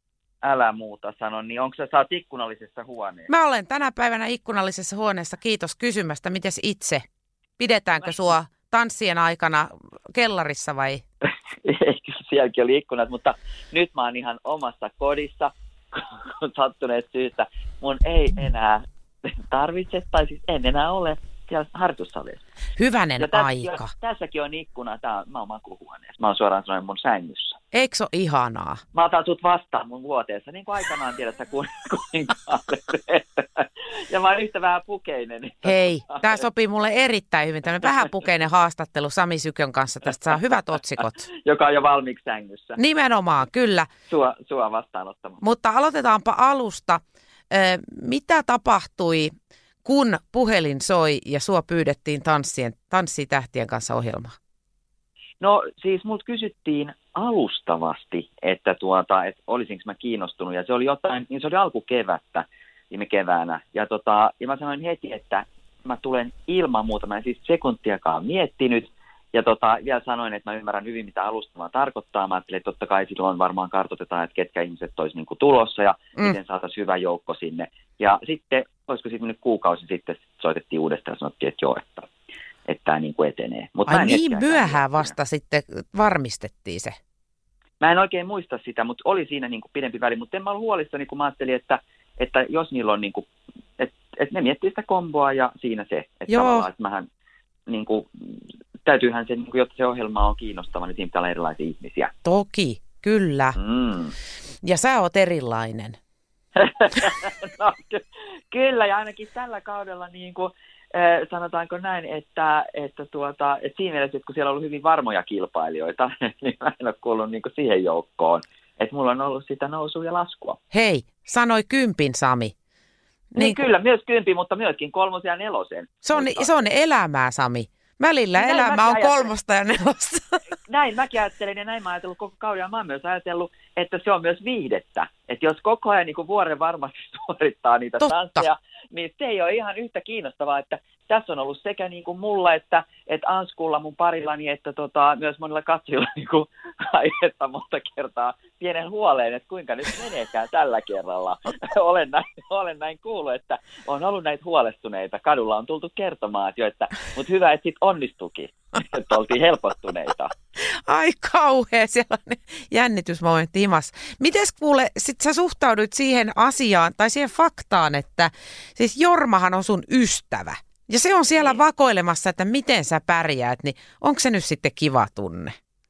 Älä muuta sano, niin onko sä, oot ikkunallisessa huoneessa? Mä olen tänä päivänä ikkunallisessa huoneessa. Kiitos kysymästä. Mites itse? Pidetäänkö sua tanssien aikana kellarissa vai? Sielläkin oli ikkunat, mutta nyt mä oon ihan omassa kodissa, sattuneet syystä. Mun ei enää tarvitse, tai siis en enää ole siellä harjoitussalissa. Hyvänen Ja aika. On, tässäkin on ikkuna, tää mä oon makuuhuoneessa. Mä oon suoraan sanoen mun sängyssä. Eikö se ole ihanaa? Mä otan sut vastaan mun vuoteessa, niin kuin aikanaan tiedät sä kuin, kuinka Ja mä oon yhtä vähän pukeinen. Hei, tämä sopii mulle erittäin hyvin. Tämmöinen vähäpukeinen haastattelu Sami Sykön kanssa. Tästä saa hyvät otsikot. joka on jo valmiiksi sängyssä. Nimenomaan, kyllä. Sua, sua vastaanottamaan. Mutta aloitetaanpa alusta. Mitä tapahtui, kun puhelin soi ja sua pyydettiin tanssien, tanssitähtien kanssa ohjelmaan? No siis mut kysyttiin alustavasti, että, tuota, että olisinko mä kiinnostunut. Ja se oli jotain, niin se oli alkukevättä viime keväänä. Ja, tota, ja mä sanoin heti, että mä tulen ilman muuta. Mä en siis sekuntiakaan miettinyt. Ja tota, vielä sanoin, että mä ymmärrän hyvin, mitä alustavaa tarkoittaa. Mä ajattelin, että totta kai silloin varmaan kartoitetaan, että ketkä ihmiset olisi niin tulossa ja Mm. miten saataisiin hyvä joukko sinne. Ja sitten, olisiko sitten nyt kuukausi sitten soitettiin uudestaan ja sanottiin, että joo, että, että tämä niin kuin etenee. Mut Ai niin myöhään vasta sitten varmistettiin se. Mä en oikein muista sitä, mutta oli siinä niin kuin pidempi väli. Mutta en mä ollut huolissani, kun mä ajattelin, että, että jos niillä on, niin kuin, että, että ne miettii sitä komboa ja siinä se. Että Joo. tavallaan, että mähän, niin kuin, täytyyhän se, niin kuin, jotta se ohjelma on kiinnostava, niin siinä pitää olla erilaisia ihmisiä. Toki, kyllä. Mm. Ja sä oot erilainen. no, ky- kyllä, ja ainakin tällä kaudella niin kuin, eh, sanotaanko näin, että, että, tuota, että siinä mielessä, että kun siellä on ollut hyvin varmoja kilpailijoita, niin mä en ole kuullut niin kuin siihen joukkoon. Että mulla on ollut sitä nousua ja laskua. Hei, sanoi kympin Sami. Niin, Niin kyllä, myös kympi, mutta myöskin kolmosen ja nelosen. Se on, se on elämää, Sami. Välillä Näin elämä on kolmosta ja nelosta. Näin mäkin ajattelin ja näin mä ajatellut koko kauden. Ja mä oon myös ajatellut, että se on myös viihdettä. Että jos koko ajan niin kuin vuoren varmasti suorittaa niitä Totta. tansseja, niin se ei ole ihan yhtä kiinnostavaa, että tässä on ollut sekä niin kuin mulla että, että Anskulla mun parillani, että tota, myös monilla katsojilla niin kuin aihetta monta kertaa pienen huoleen, että kuinka nyt meneekään tällä kerralla. olen, näin, olen näin kuullut, että on ollut näitä huolestuneita. Kadulla on tultu kertomaan, että, jo, että mutta hyvä, että sit onnistukin, että oltiin helpottuneita. Ai kauhea, ne jännitysmomentti himas. Mites kuule, sit sä suhtauduit siihen asiaan tai siihen faktaan, että siis Jormahan on sun ystävä. Ja se on siellä Niin. vakoilemassa, että miten sä pärjäät, niin onko se nyt sitten kiva tunne?